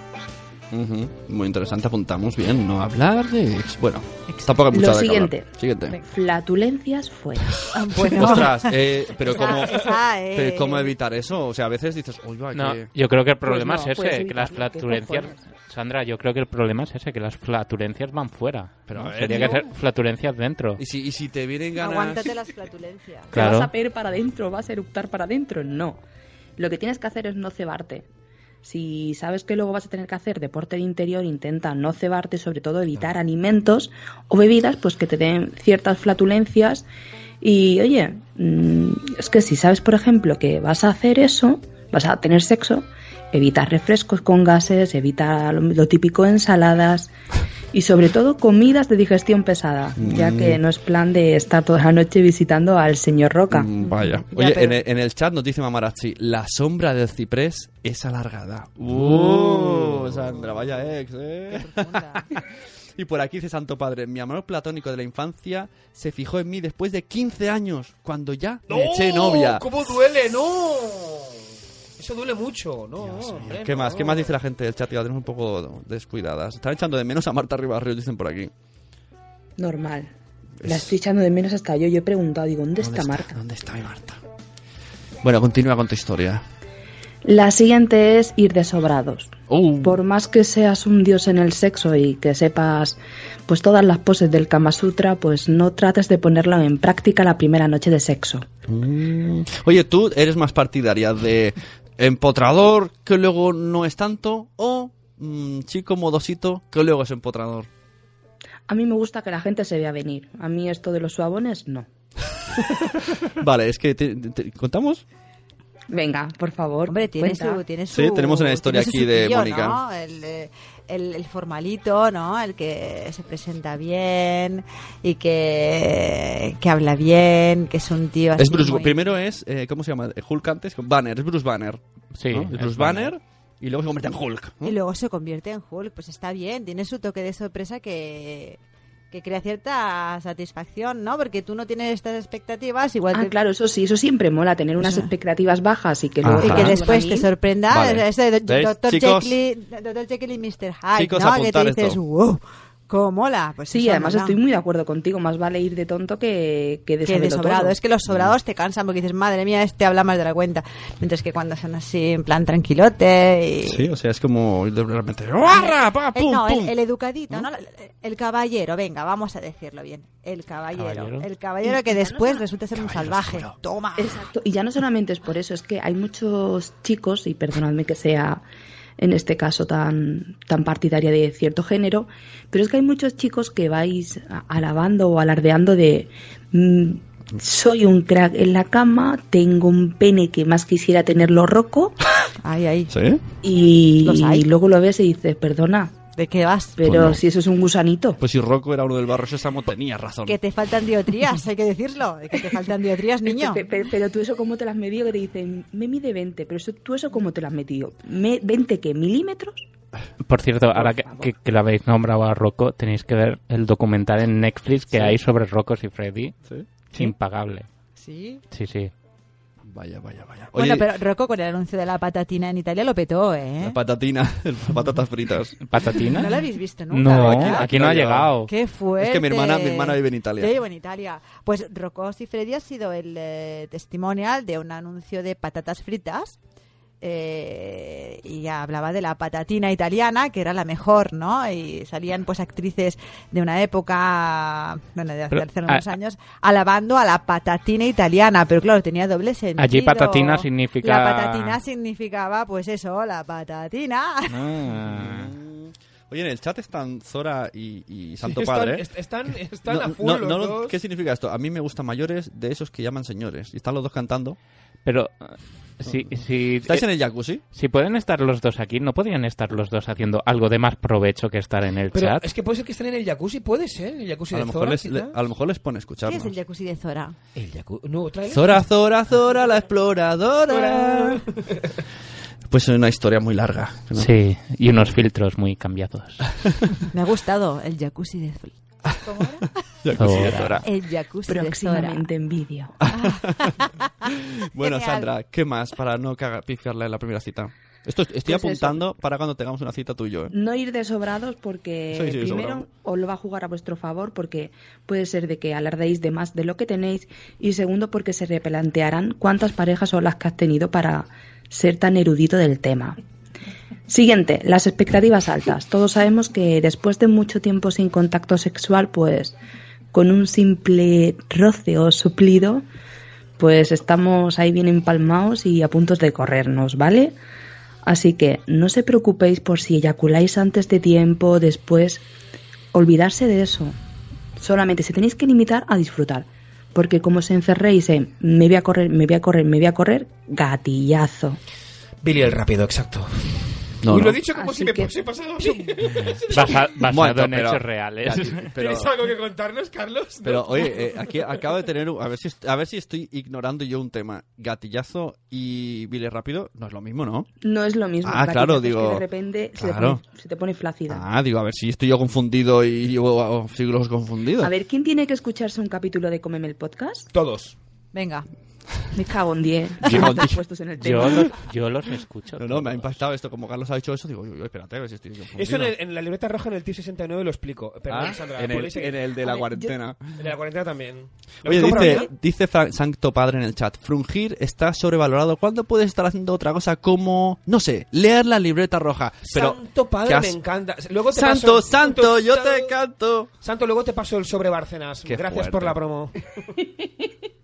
ujú. Muy interesante, apuntamos bien. No hablar de ex. Bueno, tampoco hay mucho Lo de qué siguiente. hablar. Siguiente. Flatulencias fuera. Ostras, eh, pero Ah, Esa- ¿cómo, esa, eh. Pues pero ¿cómo evitar eso? O sea, a veces dices, oye, va, No, que- yo creo que el problema no, es puedes ese, que las evitarlo, ¿qué flatulencias... Sandra, yo creo que el problema es ese, que las flatulencias van fuera. Pero Pero a ver, Sería que hacer flatulencias dentro. ¿Y, si, y si te vienen ganas... Aguántate las flatulencias. ¿Te vas Claro. a peer para adentro? ¿Vas a eructar para adentro? No. Lo que tienes que hacer es no cebarte. Si sabes que luego vas a tener que hacer deporte de interior, intenta no cebarte, sobre todo evitar alimentos o bebidas pues que te den ciertas flatulencias. Y oye, mm, es que si sabes, por ejemplo, que vas a hacer eso, vas a tener sexo, evita refrescos con gases, evita lo, lo típico ensaladas y sobre todo comidas de digestión pesada, ya que Mm. no es plan de estar toda la noche visitando al señor Roca. Mm, Vaya. Ya, Oye, pero- en, el, en el chat nos dice Mamarazzi, la sombra del ciprés es alargada. Uh. Uh, Sandra, vaya ex, eh. Profunda. Y por aquí dice Santo Padre, mi amor platónico de la infancia se fijó en mí después de 15 años, cuando ya me eché novia. ¿Cómo duele? ¡No! Eso duele mucho, ¿no? Dios mío, Eh, hombre, ¿Qué más? no. ¿Qué más dice la gente del chat? Que La tenemos un poco descuidadas. Están echando de menos a Marta Ribarrio, dicen por aquí. Normal. Es- La estoy echando de menos hasta yo. Yo he preguntado, digo, ¿dónde, está, Marta? ¿Dónde está mi Marta? Bueno, continúa con tu historia. La siguiente es ir de sobrados. Oh. Por más que seas un dios en el sexo y que sepas pues todas las poses del Kama Sutra, pues no trates de ponerlo en práctica la primera noche de sexo. Mm. Oye, ¿tú eres más partidaria de empotrador, que luego no es tanto, o mm, chico modosito, que luego es empotrador? A mí me gusta que la gente se vea venir. A mí esto de los suabones, no. Vale, es que te- te- contamos. Venga, por favor. Hombre, tiene cuenta. su, tiene Sí, su- tenemos una historia tiene su aquí de truquillo, Mónica. ¿no? El, eh, el- el formalito, ¿no? El que se presenta bien y que, que habla bien, que es un tío así. Es Bruce, muy- Primero es, eh, ¿cómo se llama? Hulk antes, Banner, es Bruce Banner. Sí, ¿no? es Es Bruce Banner. Banner, y luego se convierte en Hulk. ¿no? Y luego se convierte en Hulk. Pues está bien, tiene su toque de sorpresa que, que crea cierta satisfacción, ¿no? Porque tú no tienes estas expectativas, igual Ah, te- claro, eso sí, eso siempre mola, tener unas expectativas bajas y que luego... Ajá. Y que después te venir. sorprenda Ah, Vale. ese de- ¿Veis? Dr. Chicos. Jekyll, Dr. Jekyll y Mr. Hyde, Chicos, ¿no? Que te apuntar dices, esto. wow, cómo mola. Pues Sí, eso además mola. estoy muy de acuerdo contigo, más vale ir de tonto que, Mm. que que de de sobretotono. sobrado. Es que los sobrados te cansan porque dices, madre mía, este habla más de la cuenta. Mientras que cuando son así, en plan tranquilote y... Sí, o sea, es como de repente. ¡guarra! Pa, El, Eh, pum, no, pum! el, el educadito, ¿no? El caballero, venga, vamos a decirlo bien. El caballero. Caballero. El caballero que después resulta ser un salvaje. Toma. Exacto, y ya no solamente es por eso, es que hay muchos chicos, y perdonadme que sea en este caso tan, tan partidaria de cierto género, pero es que hay muchos chicos que vais a- alabando o alardeando de mm, soy un crack en la cama, tengo un pene que más quisiera tenerlo roco, Ahí, ahí. ¿Sí? y, Los hay. y luego lo ves y dices, perdona, ¿De qué vas? pero Pues no. si eso es un gusanito. Pues si Rocco era uno del barrio Sésamo, tenía razón. Que te faltan diotrías, hay que decirlo. Que te faltan diotrías, niño. Pe- pe- Pero, tú eso cómo te las medido que te dicen, me mide 20, pero eso, tú eso cómo te las has metido. Me, ¿20 qué? ¿Milímetros? Por cierto, ahora que, favor. que, que lo habéis nombrado a Rocco, tenéis que ver el documental en Netflix que Sí. hay sobre Rocco y Freddy. ¿Sí? Impagable. Sí. Sí, sí. Vaya, vaya, vaya. bueno, pero Rocco con el anuncio de la patatina en Italia lo petó, ¿eh? La patatina, las patatas fritas. ¿Patatina? No lo habéis visto nunca. No, aquí, ¿verdad? aquí no ha llegado. Qué fuerte. Es que mi hermana, mi hermana vive en Italia. Yo vivo en Italia. Pues Rocco y Freddy ha sido el eh, testimonial de un anuncio de patatas fritas. eh, y ya hablaba de la patatina italiana, que era la mejor, ¿no? Y salían pues actrices de una época, bueno, de hace, Pero, hace unos ah, años, alabando a la patatina italiana, pero claro, tenía doble sentido. Allí patatina significa- La patatina significaba, pues eso, la patatina. Ah. Oye, en el chat están Zora y, y Santo Están- Padre. ¿eh? est- Están, están No, a no, full los no lo- dos. ¿Qué significa esto? A mí me gustan mayores de esos que llaman señores. Y están los dos cantando. Pero eh, si, si, ¿Estáis eh, en el jacuzzi? si pueden estar los dos aquí, ¿no podrían estar los dos haciendo algo de más provecho que estar en el Pero chat? es que puede ser que estén en el jacuzzi, puede ser, en el jacuzzi A lo, de mejor Zora, les, quizá. le- a lo mejor les pone a ¿Qué escucharnos. es el jacuzzi de Zora? El jacuzzi... No, otra vez. Zora, Zora, Zora, la exploradora. Pues es una historia muy larga. ¿no? Sí, y unos filtros muy cambiados. Me ha gustado el jacuzzi de Zora. Jacuzzi de Zora. Zora. El jacuzzi de Zora. Próximamente en vídeo. Bueno, Genial. Sandra, ¿qué más para no caga- pifiarla en la primera cita? Esto estoy Pues eso. apuntando para cuando tengamos una cita tuyo. ¿eh? No ir de sobrados porque Sí, sí, primero sobrado. os lo va a jugar a vuestro favor porque puede ser de que alardéis de más de lo que tenéis y segundo porque se replantearán cuántas parejas son las que has tenido para ser tan erudito del tema. Siguiente, las expectativas altas. Todos sabemos que después de mucho tiempo sin contacto sexual, pues con un simple roce o suplido, pues estamos ahí bien empalmados y a puntos de corrernos, ¿vale? Así que no se preocupéis por si eyaculáis antes de tiempo, después. Olvidarse de eso. Solamente se tenéis que limitar a disfrutar. Porque como se encerréis en me voy a correr, me voy a correr, me voy a correr, gatillazo. Billy el rápido, exacto. No, Uy, no. lo he dicho como Así si me que- hubiese pasado a mí. Basa- basado Momento, en pero- hechos reales. Katy, Ah, pero- ¿Tienes algo que contarnos, Carlos? No. Pero oye, eh, aquí acabo de tener un- a ver si est- a ver si estoy ignorando yo un tema. Gatillazo y bile rápido no es lo mismo, ¿no? No es lo mismo. Ah, gatillazo, claro, es que digo, de repente se, te claro. pone, se te pone flácida. Ah, digo, a ver si estoy yo confundido y llevo oh, siglos confundido. A ver, ¿quién tiene que escucharse un capítulo de Cómeme el podcast? Todos. Venga, Me cago en 10. puestos en el tema. Pues los escucho. No, no, me ha impactado esto. Como Carlos ha dicho eso, digo, yo, yo, espérate, a ver si estoy confundido. Eso en, el- en la libreta roja en el TIP 69 lo explico. Perdón, Ah, Sandra, en el- podéis seguir. en el de la A ver, yo- cuarentena. En el de la cuarentena también. ¿Lo Oye, habéis comprado dice, ya? dice Fra- Sancto Padre en el chat, frungir está sobrevalorado cuando puedes estar haciendo otra cosa como, no sé, leer la libreta roja. Pero, Santo ¿qué padre, has- me encanta. Luego te santo, paso- santo, yo santo- te canto. Santo, luego te paso el sobre Barcenas. Qué Gracias fuerte. por la promo.